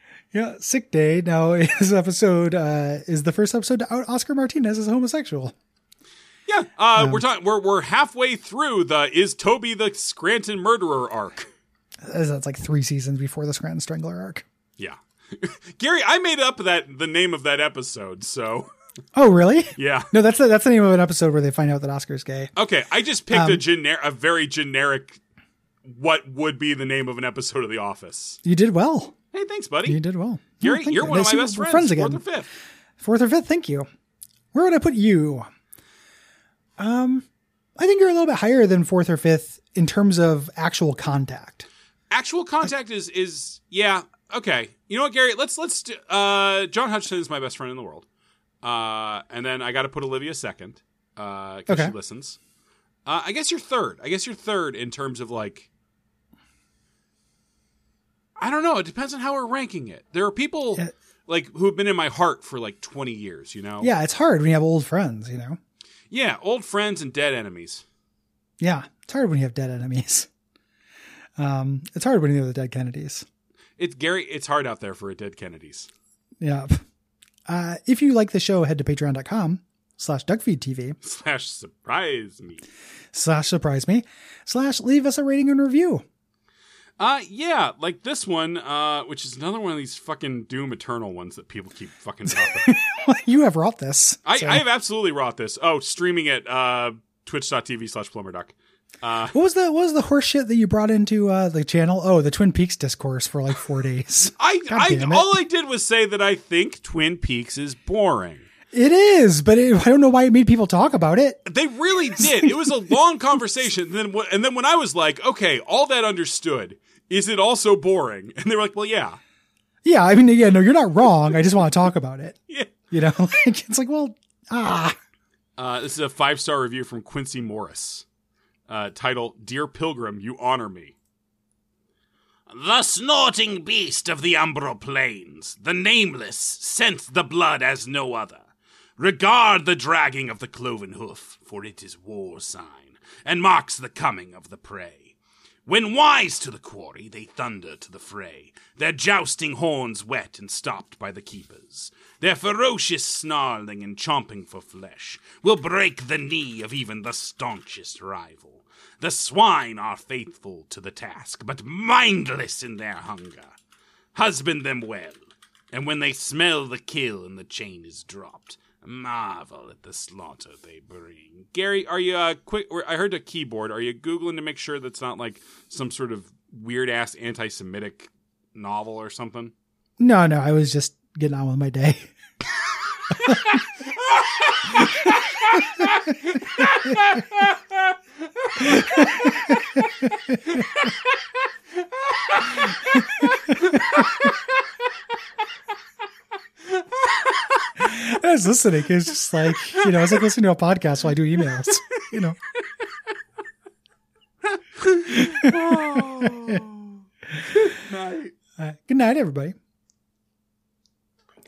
Yeah, sick day. Now is episode uh, is the first episode to out Oscar Martinez as a homosexual. Yeah, uh, we're talking. We're we're halfway through the is Toby the Scranton murderer arc. As That's like three seasons before the Scranton Strangler arc. Yeah, Gary, I made up that the name of that episode. So Oh, really? yeah, No, that's the, that's the name of an episode where they find out that Oscar's gay. okay. I just picked a generic, a very generic, what would be the name of an episode of The Office. You did well. Hey, thanks, buddy. You did well. Gary, Oh, thank you're you. one of They my see best we're friends. friends fourth again. or fifth. Fourth or fifth. Thank you. Where would I put you? Um, I think you're a little bit higher than fourth or fifth in terms of actual contact. actual contact is is yeah okay you know what gary let's let's do, uh john hutchinson is my best friend in the world uh and then i gotta put olivia second uh 'cause Okay. she listens uh i guess you're third i guess you're third in terms of like i don't know it depends on how we're ranking it there are people Yeah. like who have been in my heart for like 20 years you know Yeah, it's hard when you have old friends. You know. Yeah, old friends and dead enemies. Yeah, it's hard when you have dead enemies. Um, it's hard when you have the dead Kennedys. It's Gary. It's hard out there for a dead Kennedys. Yeah. Uh, if you like the show, head to patreon.com slash duckfeedtv Slash surprise me. slash surprise me slash leave us a rating and review. Uh yeah, like this one, uh, which is another one of these fucking Doom Eternal ones that people keep fucking dropping. you have wrought this. I, so- I have absolutely wrought this. Oh, streaming at uh twitch.tv slash plumberduck. Uh what was the what was the horse shit that you brought into uh, the channel? Oh, the Twin Peaks discourse for like four days. I, God I damn it. all I did was say that I think Twin Peaks is boring. It is, but it, I don't know why it made people talk about it. They really did. It was a long conversation. And then wh- and then when I was like, okay, all that understood, is it also boring? And they were like, well, yeah, Yeah, I mean, yeah, no, you're not wrong. I just want to talk about it. yeah. You know, like it's like, well, ah, Uh, this is a five star review from Quincy Morris. Uh, title Dear Pilgrim, You Honor Me. The snorting beast of the Umbral Plains, the nameless, scents the blood as no other. Regard the dragging of the cloven hoof, for it is war sign, and marks the coming of the prey. When wise to the quarry, they thunder to the fray, their jousting horns wet and stopped by the keepers. Their ferocious snarling and chomping for flesh will break the knee of even the staunchest rival. The swine are faithful to the task, but mindless in their hunger. Husband them well, and when they smell the kill and the chain is dropped, marvel at the slaughter they bring. Gary, are you uh, quick? or I heard a keyboard. Are you googling to make sure that's not like some sort of weird ass anti-Semitic novel or something? no, no, I was just getting on with my day. I was listening. It's just like you know, it's like listening to a podcast while I do emails. You know. Uh, good night, everybody.